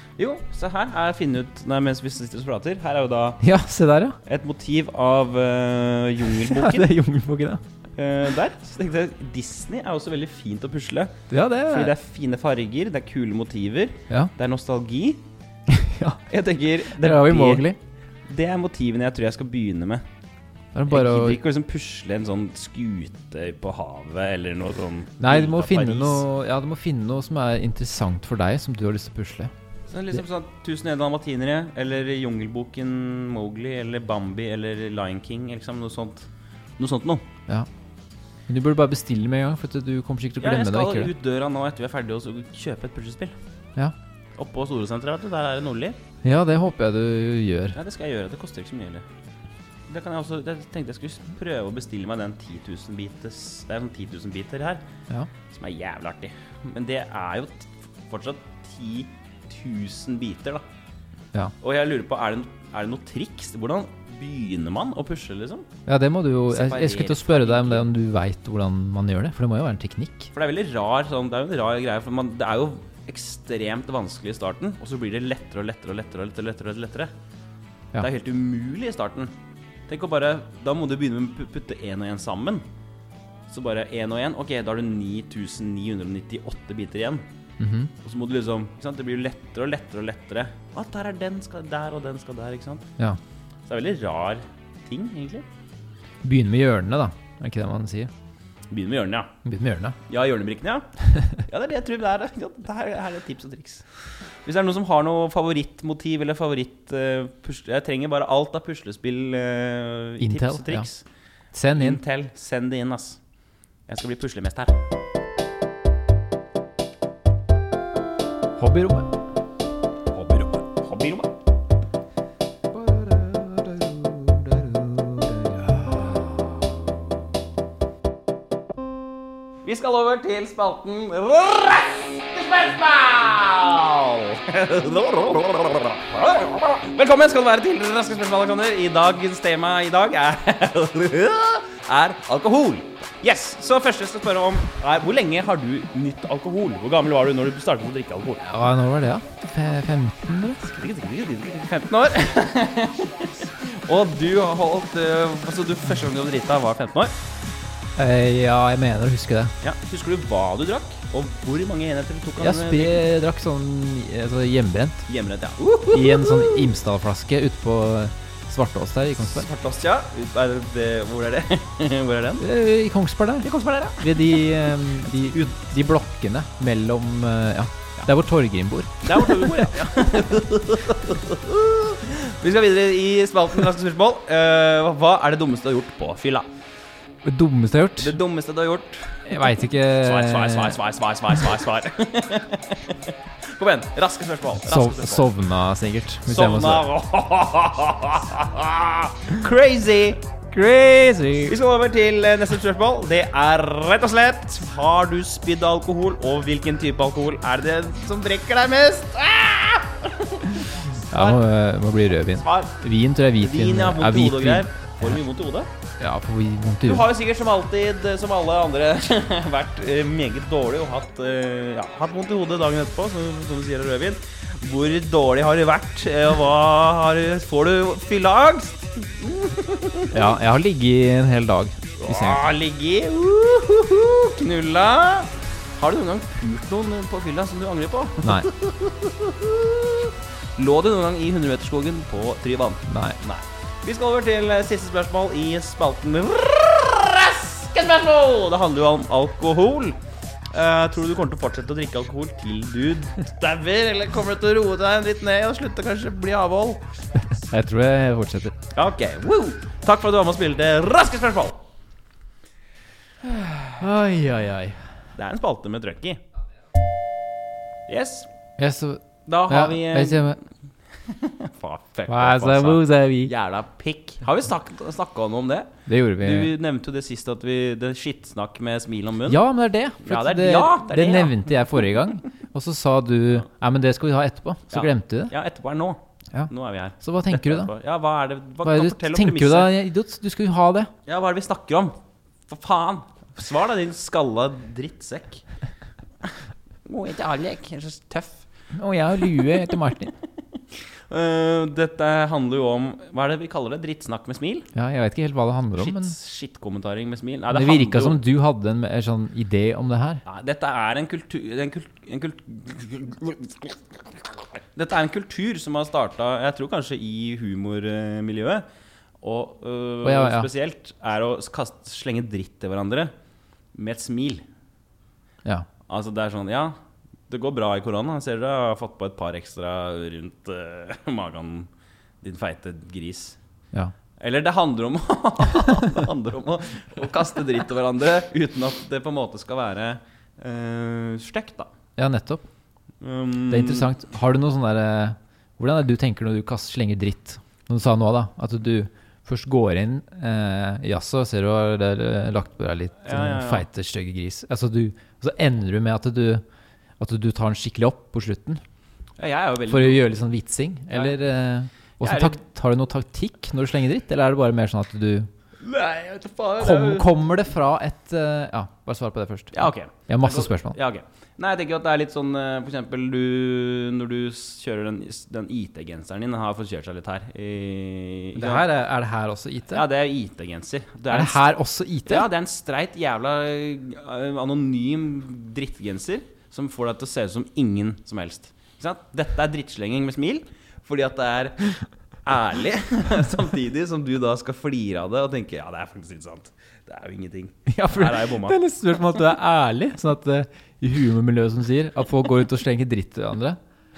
Jo, se her er finne ut Nei, mens vi sitter og prater. Her er jo da Ja, se der, ja. et motiv av eh, ja Jungelboken det er jungelboken, ja. eh, der. Så tenkte jeg Disney er også veldig fint å pusle. Ja, det Fordi er det er fine farger, det er kule motiver, Ja, det er nostalgi. Ja. Jeg tenker det er jo det- Mowgli. Det er motivene jeg tror jeg skal begynne med. Det er Jeg bare å gidder ikke å liksom pusle en sånn skute på havet eller noe sånn Nei, du bilde må av finne Paris. noe Ja, du må finne noe som er interessant for deg, som du har lyst til å pusle. Så det er liksom sånn 1001 dalmatinere eller Jungelboken Mowgli eller Bambi eller Lion King, liksom noe sånt. Noe sånt noe. Ja. Men du burde bare bestille med en gang, for at du kommer sikkert til å Ja, jeg glemme det. skal Ikke? det? ut døra nå etter vi er ferdige og så kjøpe et puslespill. Ja. Oppå Storosenteret, vet du. Der er det Nordli. ja, det håper jeg du gjør. Ja, det skal jeg gjøre. Det koster ikke så mye heller. Det kan jeg også, jeg tenkte jeg skulle prøve å bestille meg den 10 000 bites Det er sånn 10 000 biter her, Ja. som er jævlig artig. Men det er jo t- fortsatt 10 000 biter, da. Ja. Og jeg lurer på, er det, er det noe triks? Hvordan begynner man å pusle, liksom? ja, det må du jo Jeg, jeg skulle til å spørre Separere deg om det, om du veit hvordan man gjør det. For det må jo være en teknikk. For det er veldig rar sånn, Det er jo en rar greie, for man, det er jo ekstremt vanskelig i starten, og så blir det lettere og lettere og lettere og lettere. og lettere, og lettere. Ja. Det er helt umulig i starten. Tenk å bare Da må du begynne med å pu- putte én og én sammen. Så bare én og én. Ok, da har du 9998 biter igjen. Mhm. Og så må du liksom ikke sant? Det blir jo lettere og lettere og lettere. At der er den skal der, og den skal der, ikke sant. Ja. Så det er veldig rar ting, egentlig. Begynne med hjørnene, da. Er ikke det man sier? Begynn med hjørnet, ja. Begynne med hjørnene. Ja, hjørnebrikkene, ja. Ja, det er det jeg tror det er. Ja, det her, her er det tips og triks. Hvis det er noen som har noe favorittmotiv eller favoritt eh, pusle, Jeg trenger bare alt av puslespill, eh, i Intel, tips og triks. Send inn. Intel, send det inn, ass. Jeg skal bli puslemester. Mm. Hobbyrommet. Hobbyrommet. Hobbyrommet. Vi skal over til spalten Raske spørsmål! Velkommen skal du være til Raske spørsmål, Alexander. I dagens tema i dag er, er alkohol. Yes, Så først jeg skal spørre om er, Hvor lenge har du nytt alkohol? Hvor gammel var du når du startet å drikke alkohol? Ja, når var det, da? Fe- 15, eller? 15 år. Og du har holdt eh, Altså, du første gang du drita, var 15 år. Eh, Ja, jeg mener å huske det. Ja. Husker du hva du drakk, og hvor mange enheter du tok? av den, Jeg eh, spi, drakk sånn altså, hjemmebrent Hjemmebrent, ja. Uhuhu. i en sånn Imsdal-flaske ute på eh, Svartås der i Kongsberg. Svartås, ja. Er det, det, hvor er det? hvor er den? Eh, I Kongsberg der. I Kongsberg der, ja. Ved de, eh, de, ut- de blokkene mellom eh, Ja, der hvor Torgrim bor. Der hvor Tove bor, ja. ja. Vi skal videre i spalten Raske spørsmål. Eh, hva er det dummeste du har gjort på fylla? Det dummeste jeg har Det gjort? dummeste du har gjort? Jeg veit ikke Svar, svar, svar, svar, svar, svar, svar, svar. Kom igjen. Raske spørsmål. Raske Sov, spørsmål. sovna sikkert. hvis jeg må svare. Sovna. Crazy. Vi Crazy! skal over til eh, neste spørsmål. Det er rett og slett Har du spydd alkohol, og hvilken type alkohol er det som brekker deg mest? Ah! Ja, eh, må, må bli rødvin. Svar. Vin tror jeg hvitvin. Vin, ja. ja, Vondt i hvit hodet og vin. greier. Får du mye vondt i hodet? Ja, for vondt i Du hodet. har jo sikkert som alltid, eh, som alle andre, vært eh, meget dårlig og hatt, eh, ja, hatt vondt i hodet dagen etterpå, som, som du sier av rødvin. Hvor dårlig har du vært, eh, og hva har, du- får du fylleangst? Ja, jeg har ligget en hel dag i senga. Ah, Ligge, uhuhu, knulla. Har du noen gang pult noen på fylla som du angrer på? Nei. Lå du noen gang i 100-meterskogen på Tryvann? Nei. Nei. Vi skal over til eh, siste spørsmål i spalten Raske spørsmål! Det handler jo om alkohol. Eh, tror du du kommer til å fortsette å drikke alkohol til du dauer? Eller kommer du til å roe deg litt ned og slutte kanskje å bli avhold? Jeg tror jeg fortsetter. Ok, woo! Takk for at du var med og spilte Raske spørsmål! Oi, oi, oi. Det er en spalte med trøkk i. Yes. Jeg så, Da ja, har vi eh, jeg kjenner, fa- fuck hva er off, så, altså. hvor er vi? Jævla pikk. Har vi snakka noe om det? Det gjorde Du vi. nevnte jo det sist at vi Det er skittsnakk med smil om munnen. Ja, men det er det. For Ja, det er- det, ja, det er det, ja. nevnte jeg forrige gang. Og så sa du Nei, men det skal vi ha etterpå. Så Ja. glemte du det. Ja, etterpå er nå. Ja. Nå er vi her. Så hva tenker du da? Etterpå. Ja, hva er det Hva, Hva er kan det fortelle du om tenker du da, premisset? idiot? Du skulle jo ha det. Ja, hva er det vi snakker om? For faen! Svar da, din skalla drittsekk. Må ikke Alek, jeg er så tøff. Og jeg har lue etter Martin. Eh, dette handler jo om Hva er det vi kaller det? Drittsnakk med smil? Ja, jeg vet ikke helt hva det handler om, Shit, men Skittkommentaring med smil? Nei, det, handler virka jo- som du hadde en, en sånn idé om det her. Nei, dette er en kultur, en kul- en kul- Dette er en kultur som har starta, jeg tror kanskje i humormiljøet, og øh, Å, ja, ja. spesielt er å kaste, slenge dritt til hverandre med et smil. Ja. Altså det er sånn, ja, det går bra i korona. Ser dere har fått på et par ekstra rundt øh, magen, din feite gris. ja. Eller det handler om, å, det handler om å, å kaste dritt til hverandre uten at det på en måte skal være øh, stygt, da. Ja, nettopp. Um, Det er interessant. Har du noe sånn der eh, Hvordan er det du tenker når du kaster, slenger dritt? Som du sa nå, da. At du først går inn eh, Jaså, ser du har eh, lagt på deg litt Ja, ja, ja. eh, feite, stygge gris. Altså du, så ender du med at du, at du tar den skikkelig opp på slutten. Ja, jeg er jo veldig For å gjøre litt sånn vitsing. Ja. Eller eh, hvordan Jeg er- tak- Har du noe taktikk når du slenger dritt, eller er det bare mer sånn at du Nei, jeg vet ikke faen. kom, Kommer det fra et eh, Ja, bare svar på det først. Ja, ok. Jeg har masse spørsmål. Ja, ok. Nei, jeg tenker jo at det er litt sånn eh, For eksempel du, når du s- kjører den, den IT-genseren din, den har fått kjørt seg litt her. I, Det her er, er det her også IT? Ja, det er IT-genser. Det er det en s- her også IT? Ja, det er en streit jævla eh, anonym drittgenser som får deg til å se ut som ingen som helst. Ikke sant? Dette er drittslenging med smil, fordi at det er ærlig, samtidig som du da skal flire av det og tenke ja, det er faktisk ikke sant. Det er jo ingenting. Ja, for Her er jeg bomma. Det er litt større på at du er ærlig. Sånn at eh, i humormiljøet som sier at folk går ut og slenger dritt til hverandre.